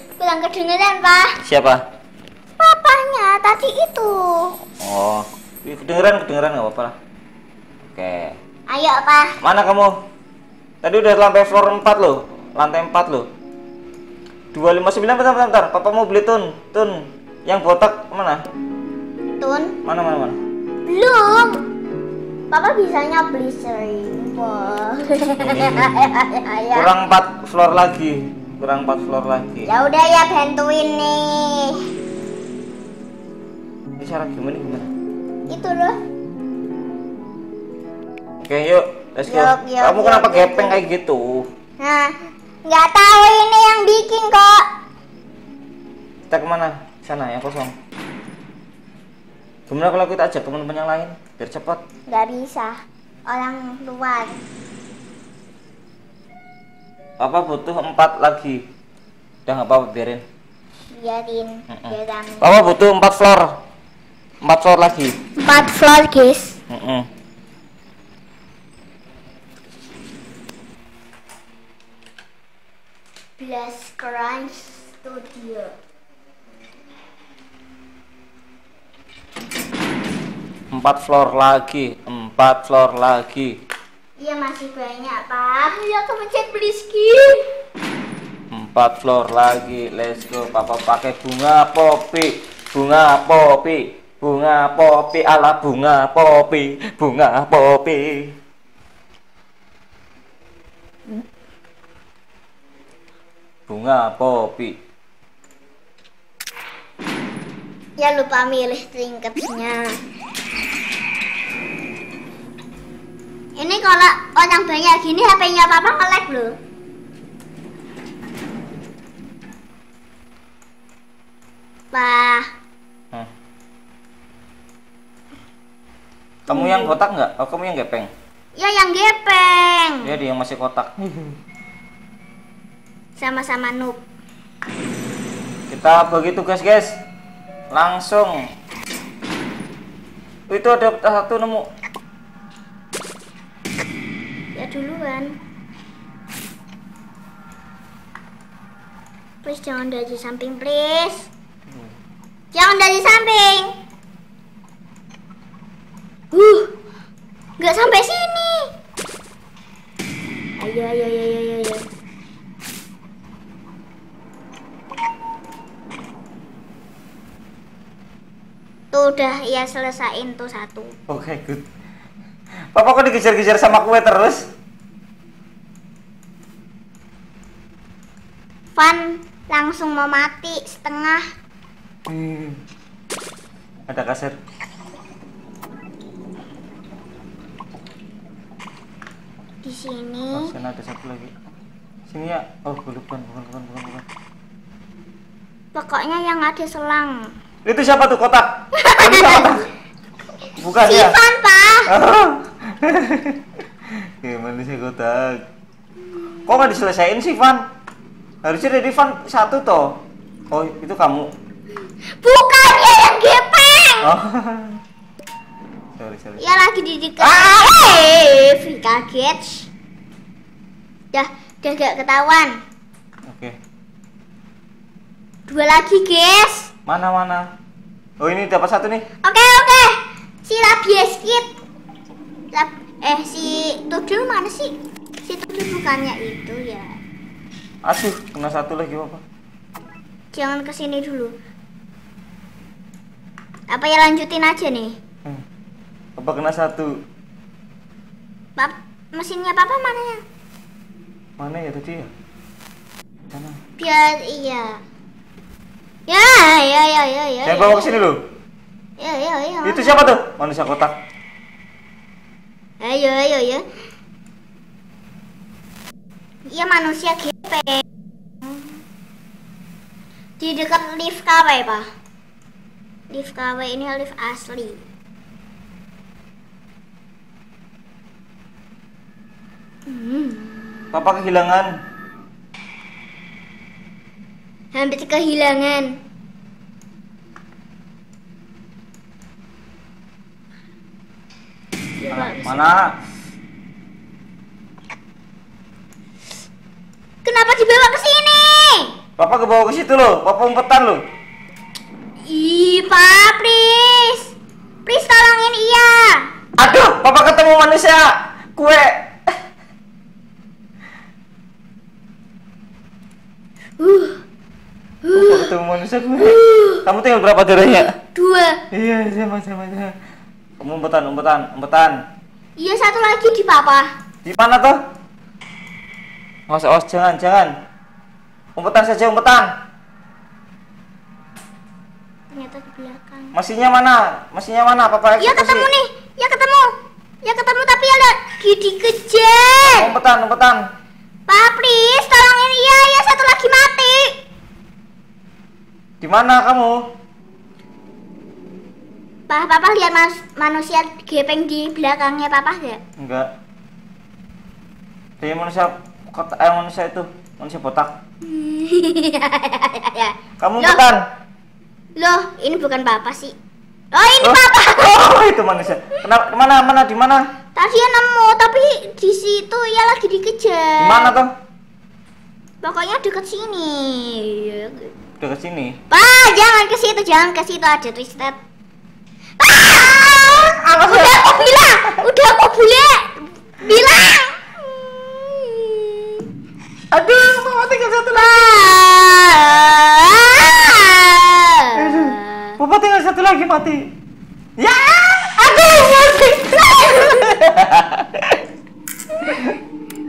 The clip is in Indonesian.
Pulang kedengeran, Pak. siapa? Papanya tadi itu. Oh, kedengeran, kedengeran nggak apa-apa lah. Oke, Ayo, Pak. mana kamu? Tadi udah lantai floor 4 loh, lantai 4 loh. 259 bentar, bentar, bentar. Papa mau beli tun, tun. Yang botak mana? Tun. Mana, mana, mana? Belum. Papa bisanya beli sering. Kurang 4 floor lagi, kurang 4 floor lagi. Ya udah ya bantuin nih. Ini cara gimana, gimana? Itu loh. Oke, yuk, let's go. Yuk, yuk, Kamu yuk, kenapa yuk, gepeng yuk. kayak gitu? Nah, nggak tahu ini yang bikin kok. Kita ke mana? Sana yang kosong. Gimana kalau kita ajak teman-teman yang lain biar cepat? Nggak bisa. Orang luar. Apa butuh empat lagi? Udah nggak apa-apa biarin. Biarin. Rame. Papa butuh empat floor. Empat floor lagi. Empat floor, guys. Mm-mm. Blast Crunch Studio. Empat floor lagi. Empat floor lagi. Iya masih banyak pak. Ya kepencet beli skin. Empat floor lagi. Let's go. Papa pakai bunga popi. Bunga popi. Bunga popi ala bunga popi. Bunga popi. Bunga popi. Ya lupa milih trinketnya. Ini kalau orang banyak gini HP-nya papa nge-lag loh. Wah, Hmm. Kamu yang kotak nggak? Oh, kamu yang gepeng? ya yang gepeng. Ya, dia yang masih kotak. Sama-sama noob. Kita bagi tugas, guys. Langsung. Itu ada satu nemu. Duluan. Please jangan dari samping, please. Jangan dari samping. Uh, nggak sampai sini. Ayo, ayo, ayo, ayo, ayo. Tuh udah ya selesain tuh satu. Oke, good. Papa kok dikejar-kejar sama kue terus? Van langsung mau mati setengah. Hmm. Ada kaset. Di sini. Oh, sana ada satu lagi. Sini ya. Oh, bukan, bukan, bukan, bukan, bukan. Pokoknya yang ada selang. Itu siapa tuh kotak? Kotak? Bukan Si ya? Van, Pak. Gimana sih kotak? Kok nggak diselesaikan sih Van? Harusnya dari Van satu toh. Oh itu kamu. Bukannya yang gepeng. Oh. sorry sorry. Ya lagi di dekat. Ah! Eh, Vika kaget. Dah, dah gak ketahuan. Oke. Dua lagi, guys. Mana mana? Oh ini dapat satu nih. Oke, oke. Si Rabieskit. Lab, eh si Tudul mana sih? Si Tudul bukannya itu ya. Aduh kena satu lagi apa? Jangan ke sini dulu. Apa ya lanjutin aja nih? Hmm. Apa kena satu? Pap, mesinnya papa mana ya? Mana ya tadi ya? Sana. Biar iya. Ya, ya, ya, ya, ya. Saya ya, bawa ya. ke sini loh. Ya, ya, ya. Itu siapa tuh? Manusia kotak. Ayo, ayo, ya. Iya manusia gepeng. Di dekat lift KW, Pak. Lift KW ini lift asli. Hmm. Papa kehilangan. Hampir kehilangan. Mana? dibawa ke sini. Papa kebawa ke situ loh. Papa umpetan loh. Ih, Pak, please. Please tolongin iya. Aduh, papa ketemu manusia kue. Uh, Papa ketemu manusia kue. Kamu tinggal berapa darahnya? dua. Iya, sama sama sama. Kamu umpetan, umpetan, umpetan. Iya, satu lagi di papa. Di mana tuh? Awas, awas, jangan, jangan. Umpetan saja, umpetan. Ternyata di belakang. Masihnya mana? Masihnya mana? Papa Ya ketemu nih. Ya ketemu. Ya ketemu tapi ya lagi dikejar. Umpetan, umpetan. Pak, please tolongin iya. Ya satu lagi mati. Di mana kamu? Pak, papa lihat mas- manusia gepeng di belakangnya papa gak? Enggak. Dia manusia kota eh manusia itu, manusia botak. Kamu Loh. umpetan. Loh, ini bukan papa sih. Oh, ini Oh, papa. oh, itu manusia. Kenapa? Mana? Mana? Di mana? Tadi ya nemu, tapi di situ ya lagi dikejar. Di mana tuh? Pokoknya deket sini. Dekat sini. Pak, jangan ke situ, jangan ke situ ada twisted. Ah! Apa sih? Udah aku bilang, udah aku bilang, bilang. Tinggal satu lagi. Aduh, Papa tinggal satu lagi mati. Ya, aduh mati.